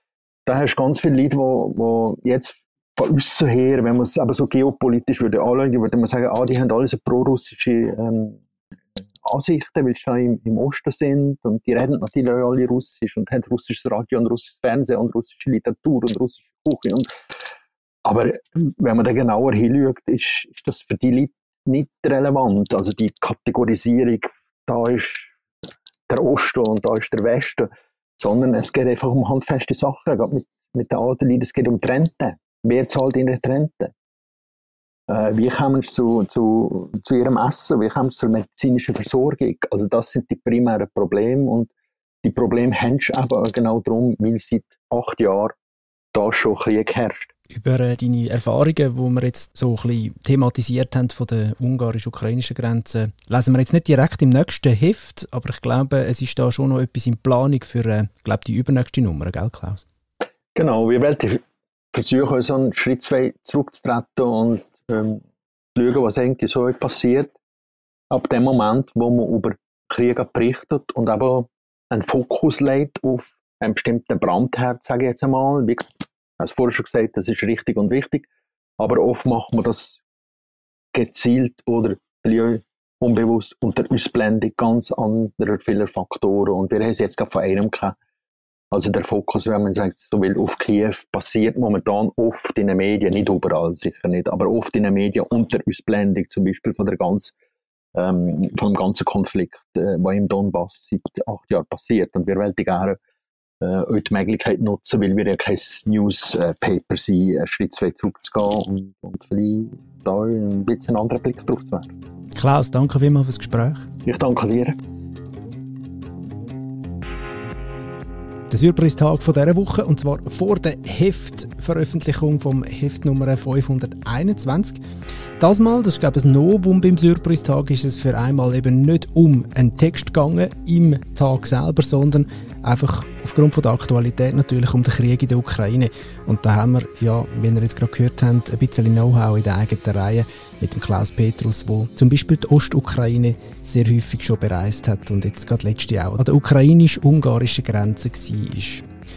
da hast du ganz viele Leute, die, die jetzt von außen her, wenn man es aber so geopolitisch würde anschauen, würde man sagen, ah, die haben alle so pro-russische ähm, Ansichten, weil sie da im, im, Osten sind und die reden natürlich alle Russisch und haben russisches Radio und russisches Fernsehen und russische Literatur und russische Küche. Und, aber wenn man da genauer hinschaut, ist, ist das für die Leute nicht relevant. Also die Kategorisierung, da ist der Osten und da ist der Westen, sondern es geht einfach um handfeste Sachen. Gerade mit, mit den Leuten, es geht um Trente. Wer zahlt ihre Rente? Äh, wie kommen sie zu, zu, zu ihrem Essen? Wie kommen sie zur medizinischen Versorgung? Also das sind die primären Probleme und die Probleme haben sie aber genau darum, weil seit acht Jahren da schon Krieg herrscht. Über äh, deine Erfahrungen, die wir jetzt so ein bisschen thematisiert haben von der ungarisch-ukrainischen Grenze, lesen wir jetzt nicht direkt im nächsten Heft, aber ich glaube, es ist da schon noch etwas in Planung für äh, glaube die übernächste Nummer, gell Klaus? Genau, wir werden versuchen, so einen Schritt zwei zurückzutreten und ähm, schauen, was eigentlich so passiert. Ab dem Moment, wo man über Kriege berichtet und aber einen Fokus legt auf einen bestimmten Brandherd, sage ich jetzt einmal. Wie hast vorher schon gesagt, das ist richtig und wichtig. Aber oft macht man das gezielt oder unbewusst unter Ausblendung ganz anderer vieler Faktoren. Und wir haben es jetzt gerade von einem gehabt, also der Fokus, wenn man sagt, so will auf Kiew, passiert momentan oft in den Medien, nicht überall sicher nicht, aber oft in den Medien unter Ausblendung zum Beispiel von der ganz, ähm, von dem ganzen Konflikt, äh, der im Donbass seit acht Jahren passiert. Und wir wollen gerne äh, die Möglichkeit nutzen, weil wir ja kein Newspaper sind, einen Schritt zwei zurückzugehen und, und vielleicht da ein bisschen einen anderen Blick drauf zu werfen. Klaus, danke vielmals für das Gespräch. Ich danke dir. Der Surprise-Tag von dieser Woche, und zwar vor der Heftveröffentlichung vom Heft Nummer 521. Das Mal, das ist ich ein Novum beim Surprise-Tag, ist es für einmal eben nicht um einen Text gegangen im Tag selber, sondern einfach aufgrund von der Aktualität natürlich um den Krieg in der Ukraine. Und da haben wir, ja, wie ihr jetzt gerade gehört habt, ein bisschen Know-how in der eigenen Reihe mit dem Klaus Petrus, wo zum Beispiel die Ostukraine sehr häufig schon bereist hat und jetzt gerade letzte auch an der ukrainisch-ungarischen Grenze war.